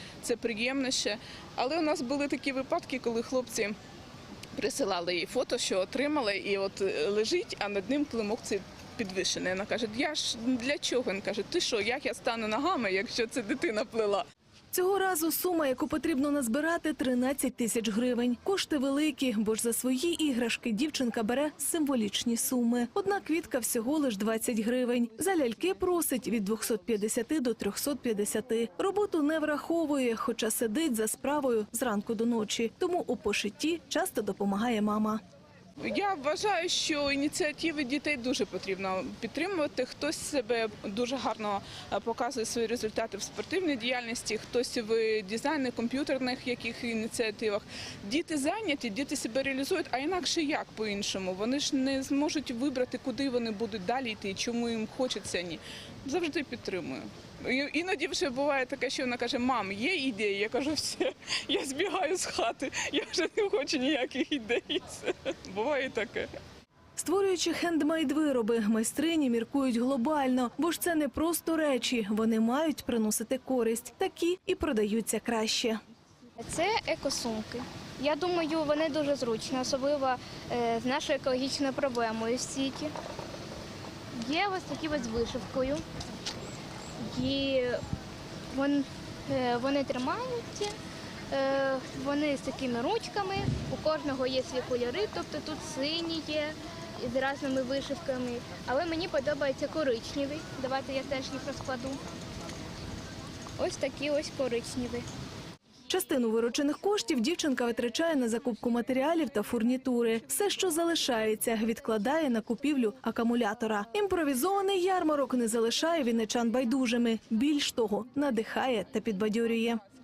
це приємніше. Але у нас були такі випадки, коли хлопці присилали їй фото, що отримали, і от е, лежить, а над ним килимок цей підвищений. Вона каже: Я ж для чого? Він каже, ти що, як я стану ногами, якщо це дитина плела? Цього разу сума, яку потрібно назбирати, 13 тисяч гривень. Кошти великі, бо ж за свої іграшки дівчинка бере символічні суми. Одна квітка всього лиш 20 гривень. За ляльки просить від 250 до 350. Роботу не враховує, хоча сидить за справою зранку до ночі. Тому у пошитті часто допомагає мама. Я вважаю, що ініціативи дітей дуже потрібно підтримувати. Хтось себе дуже гарно е, показує свої результати в спортивній діяльності, хтось в дизайні, комп'ютерних яких ініціативах. Діти зайняті, діти себе реалізують, а інакше як по-іншому. Вони ж не зможуть вибрати, куди вони будуть далі йти, чому їм хочеться ні. Завжди підтримую. Іноді вже буває таке, що вона каже: мам, є ідеї? Я кажу, все, я збігаю з хати, я вже не хочу ніяких ідей. Буває таке. Створюючи хендмейд вироби, майстрині міркують глобально, бо ж це не просто речі, вони мають приносити користь. Такі і продаються краще. Це екосумки. Я думаю, вони дуже зручні, особливо е, з нашою екологічною проблемою в світі. Є ось такі ось вишивкою. І вон- е, вони тримаються, е, вони з такими ручками, у кожного є свої кольори, тобто тут сині є з різними вишивками. Але мені подобається коричневий. Давайте я теж їх розкладу. Ось такі ось коричневі. Частину виручених коштів дівчинка витрачає на закупку матеріалів та фурнітури. Все, що залишається, відкладає на купівлю акумулятора. Імпровізований ярмарок не залишає вінничан байдужими. Більш того, надихає та підбадьорює.